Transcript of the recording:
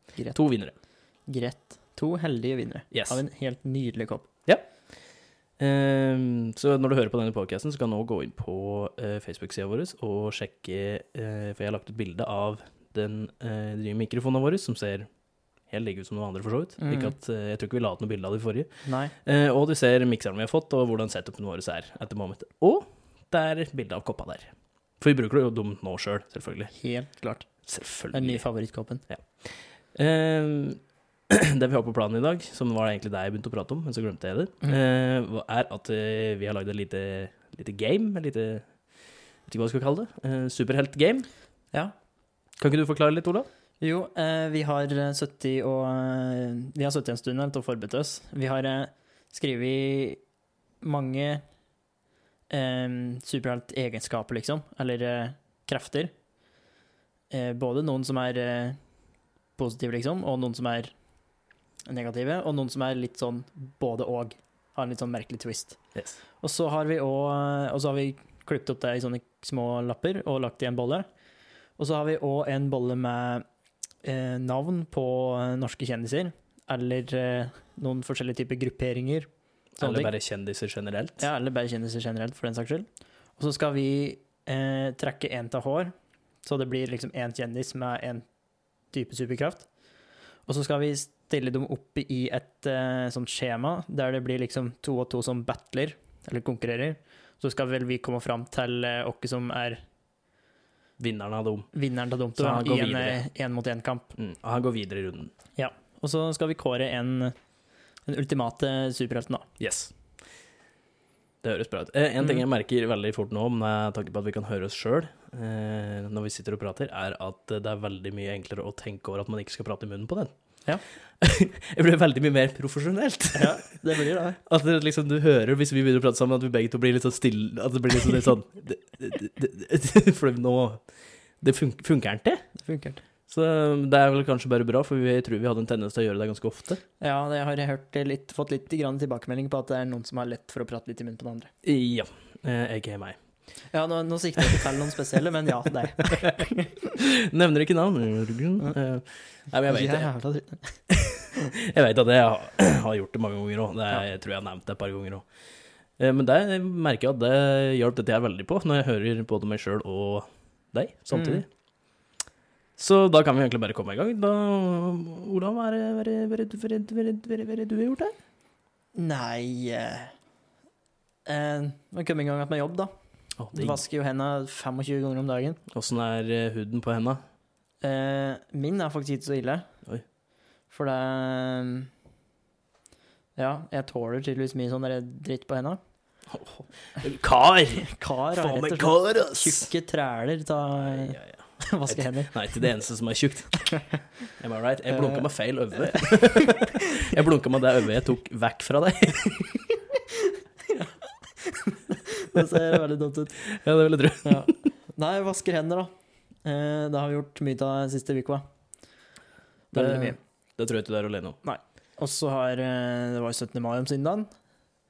Greit. To vinnere. Greit. To heldige vinnere Yes. av en helt nydelig kopp. Ehm, Så når du hører på denne podcasten, så kan du også gå inn på eh, Facebook-sida vår og sjekke eh, For jeg har lagt ut bilde av den eh, nye mikrofonen vår, som ser helt lik ut som noen andre, for så vidt. Mm. Ikke at, eh, jeg tror ikke vi la ut noe bilde av det i forrige. Nei. Eh, og du ser mikseren vi har fått, og hvordan setupen vår er etter momentet. Og det er bilde av koppa der. For vi bruker jo dem nå sjøl, selv, selvfølgelig. Helt klart. Den nye Selvfølgelig. favorittkoppen. Eh, det vi har på planen i dag, som var egentlig det jeg begynte å prate om, men så glemte jeg det, Mm. eh, hva- er at eh, vi har lagd et lite, lite game. Et lite Vet ikke hva jeg skal kalle det. Eh, Superhelt-game. Ja. Kan ikke du forklare litt, Olav? Jo, eh, vi har eh, sittet og eh, Vi har sittet en stund helt og forberedt oss. Vi har eh, skrevet mange eh, superheltegenskaper, liksom. Eller eh, krefter. Eh, både noen som er eh, positive, liksom, og noen som er negative. Og noen som er litt sånn både og. Har en litt sånn merkelig twist. Yes. Og så har vi også, eh, og så har vi klippet opp det i sånne små lapper og lagt i en bolle. Og så har vi òg en bolle med eh, navn på eh, norske kjendiser. Eller eh, noen forskjellige typer grupperinger. Sånne Eller ting. bare kjendiser generelt. Ja, eller bare kjendiser generelt, for den saks skyld. Og så skal vi eh, trekke én av hår, så det blir liksom én kjendis med én type superkraft. Og så skal vi stille dem opp i et eh, sånt skjema, der det blir liksom to og to som battler, eller konkurrerer. Så skal vel vi komme fram til eh, oss som er Vinneren av dem. vinneren av Så han Domto går i en videre. eh, en mot en kamp Mm. og Han går videre i runden. Og så skal vi kåre en den ultimate superhelten, da. Yes. Det høres bra ut. Eh, en ting jeg merker veldig fort nå, med tanke på at vi kan høre oss sjøl eh, når vi sitter og prater, er at det er veldig mye enklere å tenke over at man ikke skal prate i munnen på den. Ja. jeg blir veldig mye mer profesjonelt. Ja, det blir det. At det, liksom, du hører, hvis vi begynner å prate sammen, at vi begge to blir litt sånn stille. At det blir litt sånn, litt sånn det, det, det, det, For nå Det fun funker ikke. Det funker. Så det er vel kanskje bare bra, for vi jeg tror vi hadde en tendens til å gjøre det ganske ofte. Ja, det har jeg hørt litt, fått litt grann tilbakemelding på at det er noen som har lett for å prate litt i munnen på den andre. Ja. Eh, aka meg. Ja, nå, nå sikter jeg ikke til noen spesielle, men ja, deg. Nevner ikke navn. Eh, Nei, men jeg vet det. Jævla dritt. Jeg vet at jeg har- har gjort det mange ganger òg. Jeg tror jeg har nevnt det et par ganger òg. Men det merker jeg at det hjalp dette jeg veldig på, når jeg hører både meg sjøl og deg samtidig. Mm. Så da kan vi egentlig bare komme i gang. Da, Olav, hva er det- hva er det- hva er det- hva er det- hva er det- hva er det du har gjort her? Nei eh, eh, Man kommer i gang med jobb, da. Å, Du digg. vasker jo hendene 25 ganger om dagen. Åssen er eh, huden på henda? Eh, min er faktisk ikke så ille. Oi. For det Ja, jeg tåler tydeligvis mye sånn der dritt på hendene. Kar! Kar har Faen rett meg og slett kar, ass! tjukke træler Ja, av ja, ja. vaske hender. Nei, til det eneste som er tjukt. Am I right? Jeg blunka Eh. med feil øye. Jeg blunka med det øyet jeg tok vekk fra deg. Det ser veldig dumt ut. Ja, det vil jeg tro. Ja. Nei, jeg vasker hender, da. Eh, det har vi gjort mye av den siste uka. Veldig Det- mye. Det tror jeg ikke du er alene om. Og så har eh, Det var jo 17. mai om søndagen.